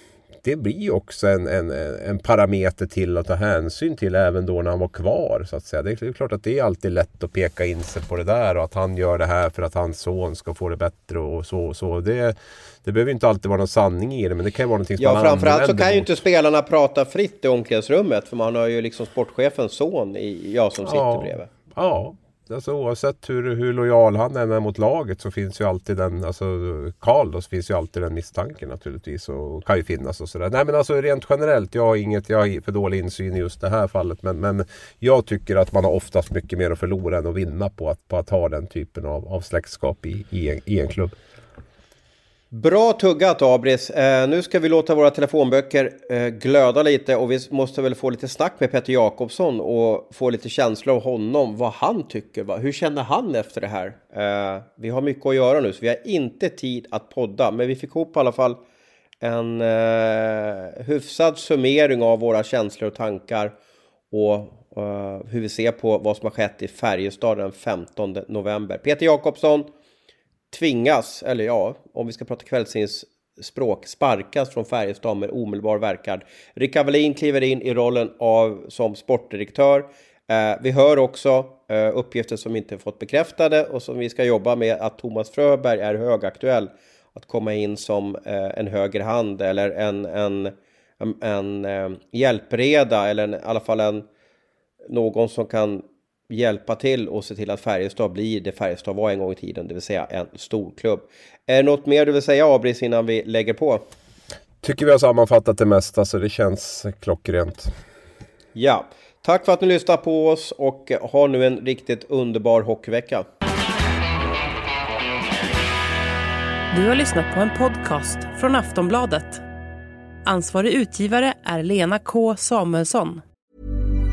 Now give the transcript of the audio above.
det blir ju också en, en, en parameter till att ta hänsyn till även då när han var kvar. Så att säga. Det är klart att det är alltid lätt att peka in sig på det där och att han gör det här för att hans son ska få det bättre och så. Och så. Det, det behöver inte alltid vara någon sanning i det men det kan vara någonting som ja, man framförallt så kan mot. ju inte spelarna prata fritt i omklädningsrummet för man har ju liksom sportchefens son i, ja, som sitter ja, bredvid. Ja, alltså, oavsett hur, hur lojal han än är mot laget så finns ju alltid den, alltså Karl då, så finns ju alltid den misstanken naturligtvis och kan ju finnas och sådär. Nej men alltså rent generellt, jag har inget, jag har för dålig insyn i just det här fallet men, men jag tycker att man har oftast mycket mer att förlora än att vinna på att, på att ha den typen av, av släktskap i, i, en, i en klubb. Bra tuggat Abris. Eh, nu ska vi låta våra telefonböcker eh, glöda lite och vi måste väl få lite snack med Peter Jakobsson och få lite känsla av honom, vad han tycker. Va? Hur känner han efter det här? Eh, vi har mycket att göra nu så vi har inte tid att podda, men vi fick ihop i alla fall en eh, hyfsad summering av våra känslor och tankar och eh, hur vi ser på vad som har skett i Färjestad den 15 november. Peter Jakobsson tvingas, eller ja, om vi ska prata kvällsspråk, sparkas från Färjestad med omedelbar verkan. Rickard Wallin kliver in i rollen av som sportdirektör. Eh, vi hör också eh, uppgifter som inte fått bekräftade och som vi ska jobba med att Thomas Fröberg är högaktuell att komma in som eh, en högerhand eller en, en, en, en eh, hjälpreda eller en, i alla fall en någon som kan hjälpa till och se till att Färjestad blir det Färjestad var en gång i tiden, det vill säga en stor klubb. Är det något mer du vill säga Abris innan vi lägger på? Tycker vi har sammanfattat det mesta så det känns klockrent. Ja, tack för att ni lyssnar på oss och ha nu en riktigt underbar hockeyvecka. Du har lyssnat på en podcast från Aftonbladet. Ansvarig utgivare är Lena K Samuelsson.